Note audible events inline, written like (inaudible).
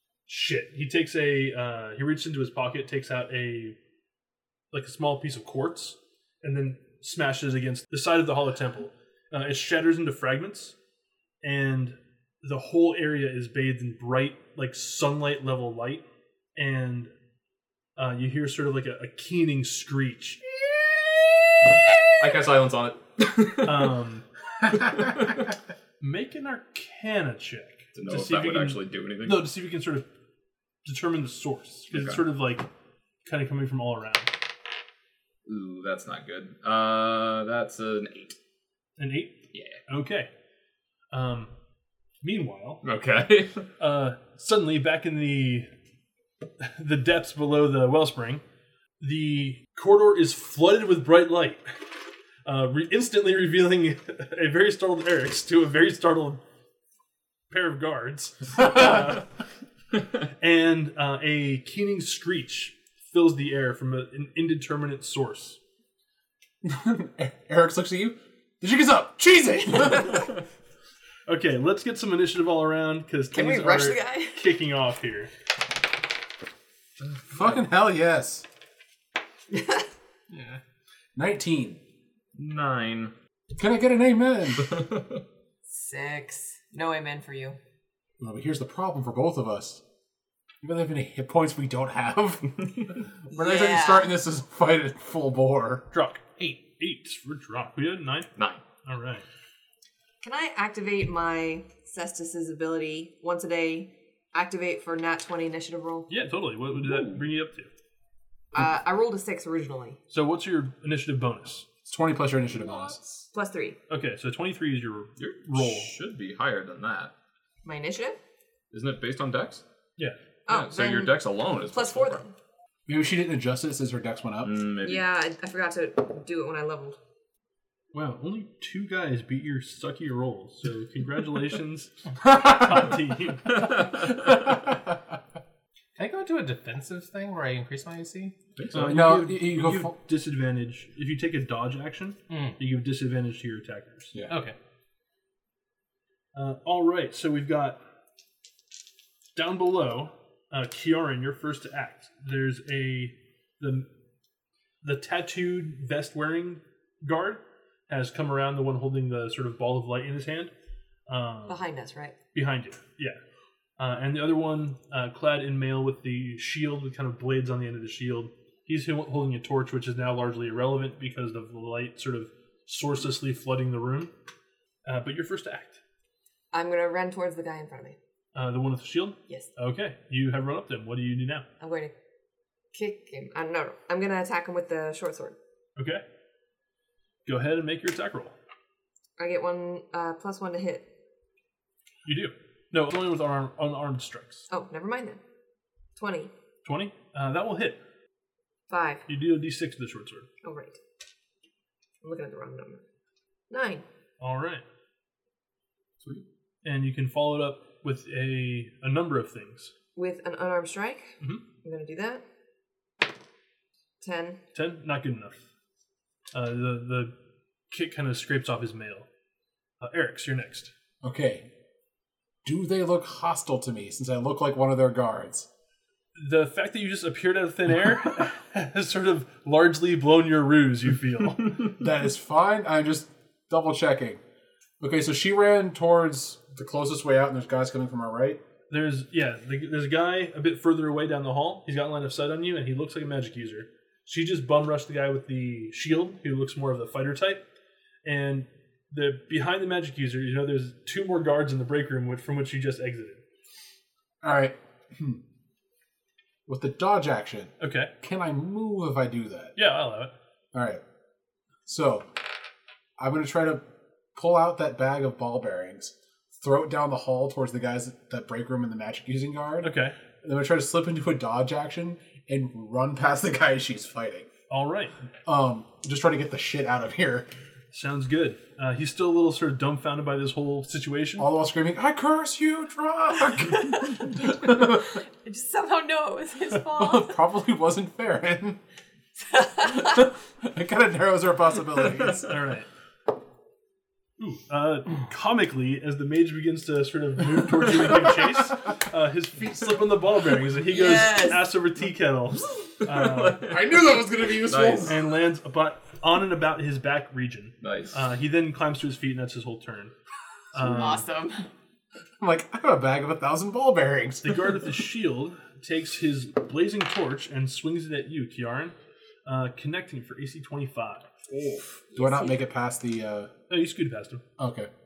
Shit. He takes a. Uh, he reaches into his pocket, takes out a, like a small piece of quartz, and then smashes against the side of the hollow temple. Uh, it shatters into fragments, and the whole area is bathed in bright, like sunlight level light, and uh, you hear sort of like a, a keening screech. I got silence on it. (laughs) Um, to make an Arcana check know to if see if that you would can actually do anything. no to see if you can sort of determine the source because Okay. it's sort of like kind of coming from all around. Ooh, that's not good. Uh, that's an eight. An eight? Yeah. Okay. Um, Meanwhile, Okay. uh, suddenly back in the the depths below the wellspring, the corridor is flooded with bright light, uh, re- instantly revealing (laughs) a very startled Eric's to a very startled pair of guards, Uh, and uh, a keening screech fills the air from a, an indeterminate source. Eric's looks at you. The chicken's up. Cheese (laughs) it. Okay, let's get some initiative all around because Can we things rush are the guy? kicking off here. Fucking hell, yes. Nineteen. Nine. Can I get an amen? Six. No amen for you. Well, but here's the problem for both of us. We really have any hit points we don't have. (laughs) We're not Yeah. yeah. starting this as a fight at full bore. Drock eight, eight for Drock. We had nine. Nine. All right. Can I activate my Cestus's ability once a day? Activate for nat 20 initiative roll. Yeah, totally. What did that bring you up to? Uh, I rolled a six originally. So, what's your initiative bonus? It's 20 plus your initiative bonus. Plus three. Okay, so 23 is your. Your Roll. should be higher than that. My initiative? Isn't it based on dex? Yeah. Oh, yeah, so then your dex alone is Plus four then. Maybe she didn't adjust it since her dex went up. Mm, maybe. Yeah, I, I forgot to do it when I leveled. Wow, only two guys beat your sucky rolls. (laughs) So, congratulations, (laughs) top team. Can I go into a defensive thing where I increase my AC? Uh, No, give- you- you go give full- disadvantage. If you take a dodge action, Mm. you give disadvantage to your attackers. Yeah. Okay. Uh, all right, so we've got down below, uh, Kieran, your first to act. There's a the the tattooed vest wearing guard has come around, the one holding the sort of ball of light in his hand. Um, Behind us, right? behind you. Yeah. Uh, and the other one, uh, clad in mail with the shield with kind of blades on the end of the shield. He's h- holding a torch, which is now largely irrelevant because of the light sort of sourcelessly flooding the room. Uh, but your first act, I'm going to run towards the guy in front of me. uh, the one with the shield. Yes. Okay, you have run up to him. What do you do now? I'm going to kick him. Uh, no, no. I'm going to attack him with the short sword. Okay, go ahead and make your attack roll. I get one uh, plus one to hit. You do. No, it's only with unarmed, unarmed strikes. Oh, never mind then. 20. Twenty. Uh, that will hit. 5. You deal a d6 to the short sword. Oh, right. I'm looking at the wrong number. 9. All right. And you can follow it up with a a number of things. With an unarmed strike. Mhm. I'm going to do that. 10. Ten, not good enough. Uh, the the kick kind of scrapes off his mail. Uh, Eric's, you're next. (laughs) Okay. Do they look hostile to me since I look like one of their guards? The fact that you just appeared out of thin air (laughs) has sort of largely blown your ruse. You feel That is fine. I'm just double checking. Okay, so she ran towards the closest way out, and there's guys coming from our right. there's yeah the, there's a guy a bit further away down the hall. He's got line of sight on you, and he looks like a magic user. She just bum rushed the guy with the shield, who looks more of the fighter type, and the behind the magic user, you know, there's two more guards in the break room, which from which you just exited. All right. (clears throat) Hmm. With the dodge action, Okay, can I move if I do that? yeah, I allow it. All right. So I'm going to try to pull out that bag of ball bearings, throw it down the hall towards the guys at that break room and the magic using guard. Okay, And then I'm going to try to slip into a dodge action and run past the (laughs) guy she's fighting. all right. Um, just try to get the shit out of here. Sounds good. Uh, he's still a little sort of dumbfounded by this whole situation. All the while screaming, I curse you, truck! (laughs) I just somehow know it was (laughs) his fault. Probably wasn't Farron. (laughs) it kind of narrows our possibilities. All right. Ooh, uh, comically, as the mage begins to sort of move towards you and give chase, uh, his feet slip on the ball bearings, and he goes Yes. ass over tea kettle uh, I knew that was going to be useful. Nice. and lands about on and about his back region. Nice. Uh, he then climbs to his feet, and that's his whole turn. awesome. I'm like, I have a bag of a thousand ball bearings. The guard with the shield takes his blazing torch and swings it at you, Kiaran, uh, connecting for AC 25. Do I not make it past the? uh Oh, you scooted past him. Okay,